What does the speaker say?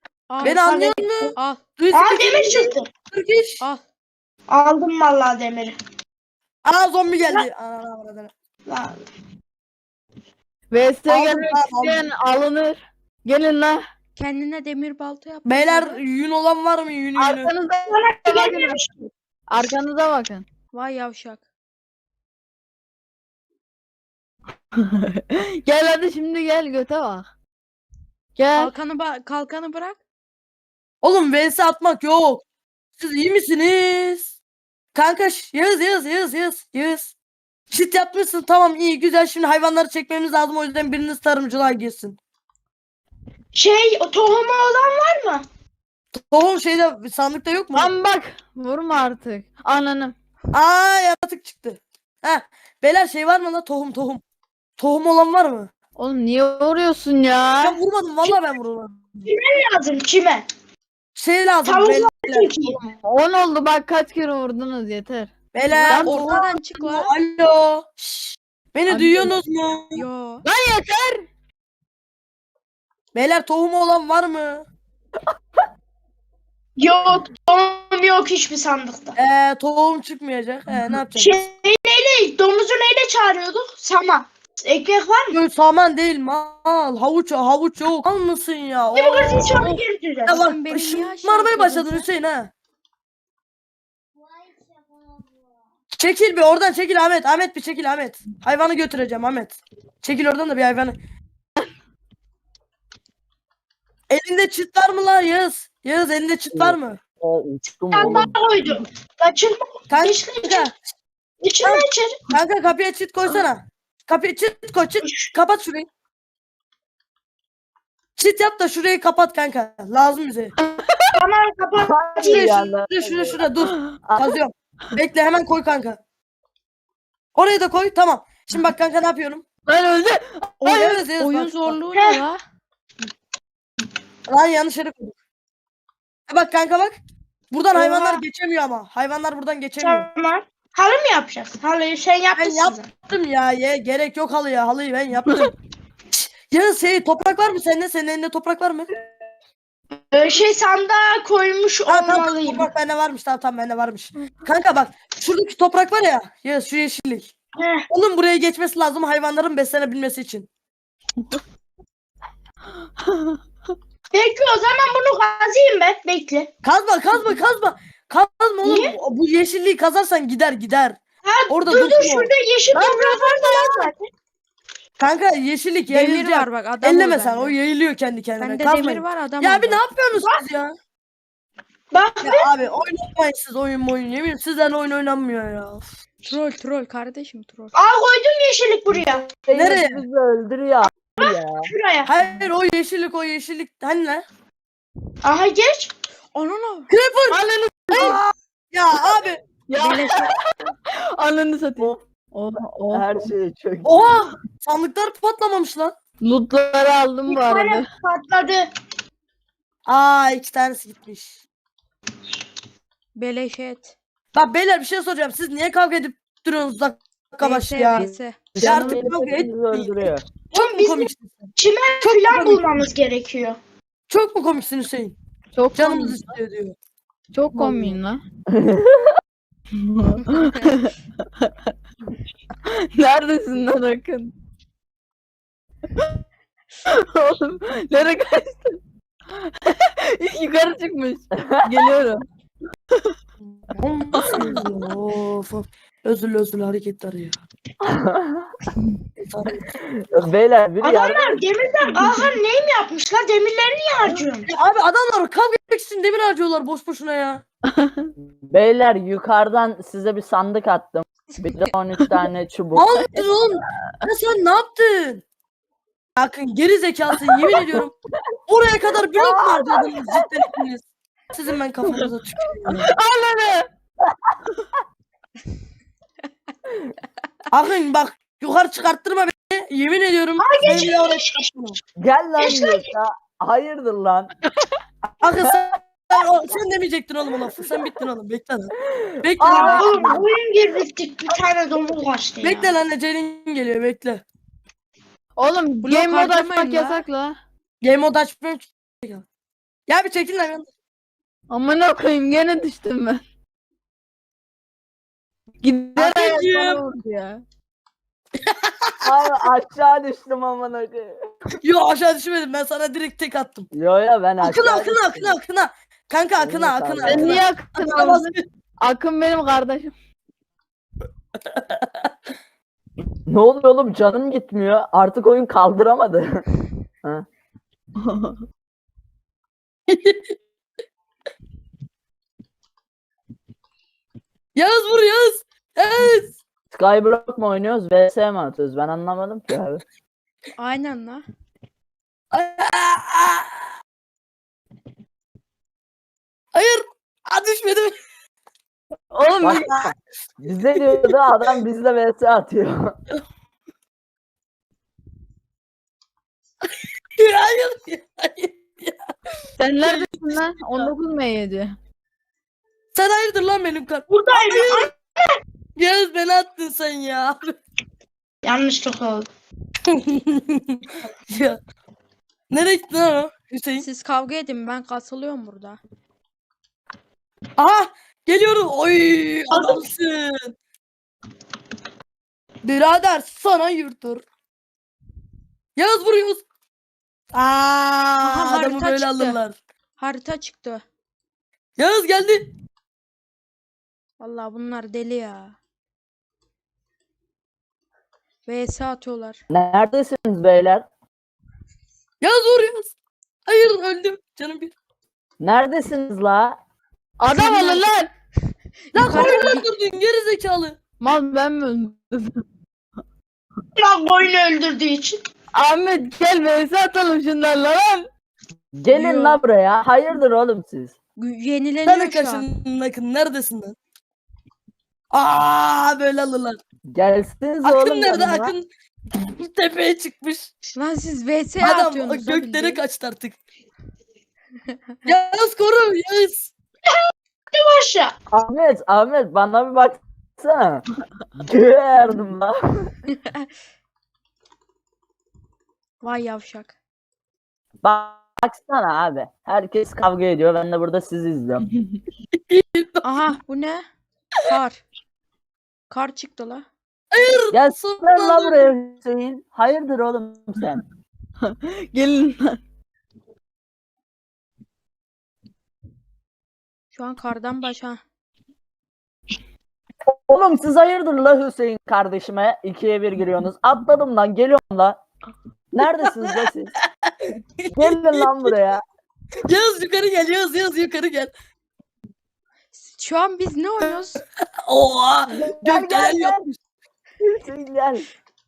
Al. Beni anlıyor musun? Al. Duysun Aa demir çıktı. Türk iş. Al. Aldım vallahi demiri. Aa zombi geldi. Ana, ana, ana. Lan. VS Aldım gelmek lan, isteyen alınır. Gelin lan. Kendine demir balta yap. Beyler yün olan var mı yünü yünü? Arkanıza Bana bakın. gelmemiş. Arkanıza bakın. Vay yavşak. gel hadi şimdi gel göte bak. Gel. Kalkanı ba- kalkanı bırak. Oğlum vs atmak yok. Siz iyi misiniz? Kanka Yağız Yağız Yağız Yağız Yağız. Çit yapmışsın tamam iyi güzel şimdi hayvanları çekmemiz lazım o yüzden biriniz tarımcılığa girsin. Şey o tohumu olan var mı? Tohum şeyde sandıkta yok mu? Lan bak. Vurma artık. Ananım. Aa yaratık çıktı. Heh. Beyler şey var mı la tohum tohum. Tohum olan var mı? Oğlum niye vuruyorsun ya? Ben vurmadım vallahi ben vurmadım. Lazım kime? Şey lazım Tavuk beyler. Çünkü. 10 oldu bak kaç kere vurdunuz yeter. Beyler Lan tohum- ortadan çık lan. Alo. Şşş. Beni Alo. duyuyorsunuz mu? Yo. Lan yeter. Beyler tohumu olan var mı? Yok tohum yok hiçbir sandıkta. Ee, tohum çıkmayacak. Ee, ne yapacağız? Şey neyle domuzu neyle çağırıyorduk? Sama. Ekmek var mı? Yok saman değil mal. Havuç havuç yok. Al mısın ya? Ne bu şu an gireceğiz. Ya bak aşağı şımarmaya başladın? Hüseyin ha. Çekil bir oradan çekil Ahmet. Ahmet bir çekil Ahmet. Hayvanı götüreceğim Ahmet. Çekil oradan da bir hayvanı. Elinde çit var mı lan Yağız? Yağız elinde çit var mı? O uçtum Ben oğlum. daha koydum. Kaçın. Kanka, Kanka. İçine içeri. kanka kapıya çit koysana. Kapıya çit koy çit. Kapat şurayı. Çit yap da şurayı kapat kanka. Lazım bize. Tamam kapat. Şuraya şuraya şuraya şuraya dur. Kazıyorum. Bekle hemen koy kanka. Oraya da koy tamam. Şimdi bak kanka ne yapıyorum? Lan öldü. Oyun, Hayır, evet, evet, Oyun bak, zorluğu Heh. ne la? bak. Lan yanlış yere koyduk. Bak kanka bak. Buradan Oha. hayvanlar geçemiyor ama. Hayvanlar buradan geçemiyor. Tamam. Halı mı yapacağız? Halıyı sen Ben yapmışsın. zaten. yaptım ya. Ye, gerek yok halıya. Halıyı ben yaptım. Şş, ya şey toprak var mı sende? Senin elinde toprak var mı? Ee, şey sandığa koymuş Ha, tamam, tamam, olmalıyım. toprak bende varmış. Tamam tamam bende varmış. Kanka bak şuradaki toprak var ya. Ya şu yeşillik. Heh. Onun buraya geçmesi lazım hayvanların beslenebilmesi için. Bekle o zaman bunu kazıyım ben. Bekle. Kazma kazma kazma. Kazma oğlum. Niye? Bu- yeşilliği kazarsan gider gider. Ha, Orada dur dur şurada yeşil toprak var da ya zaten. Kanka yeşillik Demir yayılacak. var bak adam Elleme sen o yayılıyor kendi kendine. Bende Kazmayın. demir var adam Ya abi ne bak. yapıyorsunuz siz ya? Bak Ya abi oynatmayın siz oyun oyun. Yemin sizlerle oyun oynanmıyor ya. Troll troll kardeşim troll. Aa koydum yeşillik buraya. Nereye? Bizi öldürüyor. Ya. Şuraya. Hayır o yeşillik o yeşillik. Hani ne? Aha geç. Anana. Creeper. Ananı Ya abi. ya. Beleş Ananı satayım. Oh, oh. Her şey çok. Oha. Sandıklar patlamamış lan. Lootları aldım bu arada. patladı. Aa iki tanesi gitmiş. beleş et. Bak beyler bir şey soracağım. Siz niye kavga edip duruyorsunuz dakika başı ya? Ya Canım artık kavga etmeyin. Çok Oğlum mu biz komiksin? çimen Çok falan komik. bulmamız gerekiyor. Çok mu komiksin Hüseyin? Çok Canımız komik. istiyor diyor. Çok komik lan. Neredesin lan Akın? Oğlum nereye kaçtın? Yukarı çıkmış. Geliyorum. Of of. Özürlü özürlü hareketler ya. Beyler biri yardım Adamlar demirden Hakan ney mi yapmışlar? Demirleri niye harcıyorsun? Ya abi adamlar kavga etmek için demir harcıyorlar boş boşuna ya. Beyler yukarıdan size bir sandık attım. Bir de 13 tane çubuk. Ne yaptın oğlum? Ya sen ne yaptın? Akın geri zekası yemin ediyorum. Oraya kadar blok mu harcadınız cidden hepiniz? Sizin ben kafanıza tükürüyorum. Ananı. Akın bak yukarı çıkarttırma beni. Yemin ediyorum. bir daha oraya çıkartmam. Gel lan Geçti. yoksa. Hayırdır lan? Akın sen, sen, sen demeyecektin oğlum o lafı. Sen bittin oğlum. Bekle lan. Bekle Aa! lan. Oğlum oyun girdik bir tane domuz kaçtı ya. Bekle lan Ece'nin geliyor bekle. Oğlum Blok game mode harcamayın açmak la. yasak la. Game mode açmıyorum ki. Ya bir çekil lan. Amına koyayım gene düştüm ben. Gider Anneciğim. vurdu ya. Aşağı düştüm aman koyayım. Yo aşağı düşmedim ben sana direkt tek attım. Yo yo ben aşağı Akına akına düştüm. akına akına. Kanka akına Evet, akına abi. Akına. niye Akın Akına Akın benim kardeşim. Ne oluyor oğlum canım gitmiyor. Artık oyun kaldıramadı. Yağız vur Yağız. Yağız. Skyblock mu oynuyoruz? VS mi atıyoruz? Ben anlamadım ki abi. Aynen la. Hayır. Aa, düşmedim. Oğlum Bak, bize diyordu adam bizle VS atıyor. Hayır. Hayır. sen neredesin lan? 19 M7. Sen hayırdır lan benim kar. Buradayım. Ay, Yağız beni attın sen ya. Yanlışlık oldu. ya. Nereye gittin lan o Hüseyin? Siz kavga edin ben kasılıyorum burada. Aha geliyorum. Oy adamsın. Birader sana yurttur. Yağız vuruyoruz. Aa, Aha, adamı harita böyle çıktı. alırlar. Harita çıktı. Yağız geldi. Vallahi bunlar deli ya. VS atıyorlar. Neredesiniz beyler? Yağız vuruyoruz. Hayır öldüm. Canım bir. Neredesiniz la? Adam alın lan. Lan koyun öldürdün geri zekalı. Mal ben mi öldürdüm? Lan koyunu öldürdüğü için. Ahmet gel vs atalım şunlarla lan. Gelin Yo. la buraya. Hayırdır oğlum siz? Gü- Sen Yenileniyor şu an. neredesin lan? Aa böyle alırlar. Gelsiniz Akın oğlum nerede? yanıma. Akın tepeye çıkmış. Lan siz VS Adam atıyorsunuz. göklere bildiğin. kaçtı artık. Yağız koru Yağız. Aşağı. Ahmet, Ahmet bana bir baksana. Göğe yardım la. Vay yavşak. Bak- Baksana abi. Herkes kavga ediyor. Ben de burada sizi izliyorum. Aha bu ne? Kar. Kar çıktı la. Gel Sonra sen la buraya Hüseyin. Hayırdır oğlum sen? Gelin lan. Şu an kardan başa. Oğlum siz hayırdır la Hüseyin kardeşime? İkiye bir giriyorsunuz. Atladım lan geliyorum la. Neredesiniz la siz? Gelin lan buraya. Yağız yukarı gel Yağız Yağız yukarı gel. Şu an biz ne oynuyoruz? Oha gel, gökdelen gel. yapmış. Gel.